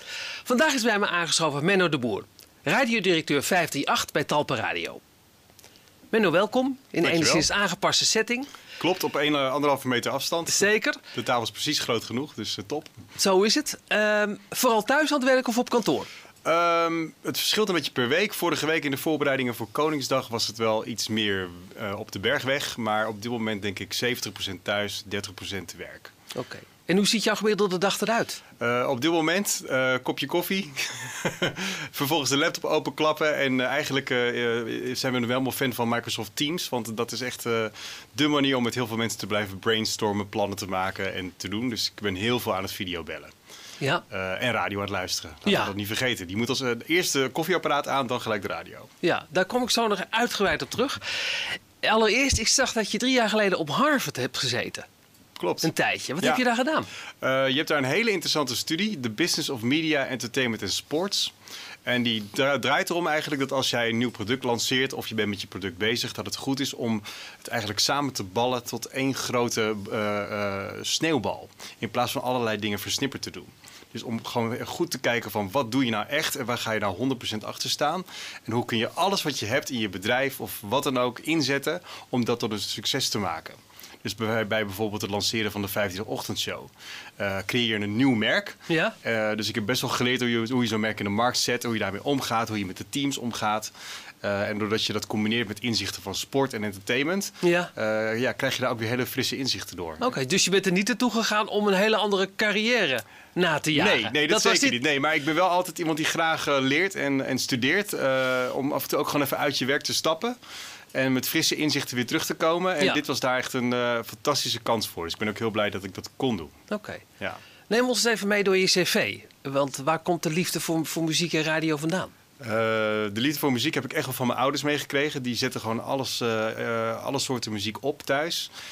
Vandaag is bij me aangeschoven Menno de Boer, radiodirecteur 538 bij Talpa Radio. Menno, welkom in Dankjewel. enigszins aangepaste setting. Klopt, op een, eh, anderhalve meter afstand. Zeker, De tafel is precies groot genoeg, dus eh, top. zo is het. Ehm, vooral thuis aan het werk of op kantoor? Ehm, het verschilt een beetje per week. Vorige week in de voorbereidingen voor Koningsdag was het wel iets meer eh, op de bergweg. Maar op dit moment denk ik 70% thuis, 30% werk. Oké. En hoe ziet jouw gemiddelde dag eruit? Eh, op dit moment eh, kopje koffie. Vervolgens de laptop openklappen. En eh, eigenlijk eh, eh, zijn we nu wel helemaal fan van Microsoft Teams. Want dat is echt eh de manier om met heel veel mensen te blijven brainstormen, plannen te maken en te doen. Dus ik ben heel veel aan het videobellen. Ja, Eh, en radio aan het luisteren. Laten Ja. we dat niet vergeten. Die moet als eh, eerst de koffieapparaat aan, dan gelijk de radio. ja, daar kom ik zo nog uitgebreid op terug. Allereerst, ik zag dat je drie jaar geleden op Harvard hebt gezeten. Klopt. Een tijdje. Wat Ja. heb je daar gedaan? Eh, je hebt daar een hele interessante studie, de Business of Media, Entertainment en Sports. En die dra- draait erom eigenlijk dat als jij een nieuw product lanceert of je bent met je product bezig, dat het goed is om het eigenlijk samen te ballen tot één grote eh, eh, sneeuwbal. In plaats van allerlei dingen versnipperd te doen. Dus om gewoon goed te kijken van wat doe je nou echt en waar ga je nou 100% achter staan. En hoe kun je alles wat je hebt in je bedrijf of wat dan ook inzetten om dat tot een succes te maken. Dus bij, bij bijvoorbeeld het lanceren van de 15e ochtendshow eh, creëer je een nieuw merk. Ja. Eh, dus ik heb best wel geleerd hoe je, hoe je zo'n merk in de markt zet, hoe je daarmee omgaat, hoe je met de teams omgaat. Eh, en doordat je dat combineert met inzichten van sport en entertainment, Ja. eh, ja, krijg je daar ook weer hele frisse inzichten door. Oké, dus je bent er niet naartoe gegaan om een hele andere carrière na te jagen. Nee, nee, dat, zeker niet. Nee, maar ik ben wel altijd iemand die graag eh, leert en, en studeert. eh, om af en toe ook gewoon even uit je werk te stappen. En met frisse inzichten weer terug te komen. En Ja. dit was daar echt een eh, fantastische kans voor. Dus ik ben ook heel blij dat ik dat kon doen. Oké. Ja. Neem ons even mee door je cv. Want waar komt de liefde voor, voor muziek en radio vandaan? Eh, de liefde voor muziek heb ik echt wel van mijn ouders meegekregen. Die zetten gewoon alles, eh, eh, alle soorten muziek op thuis.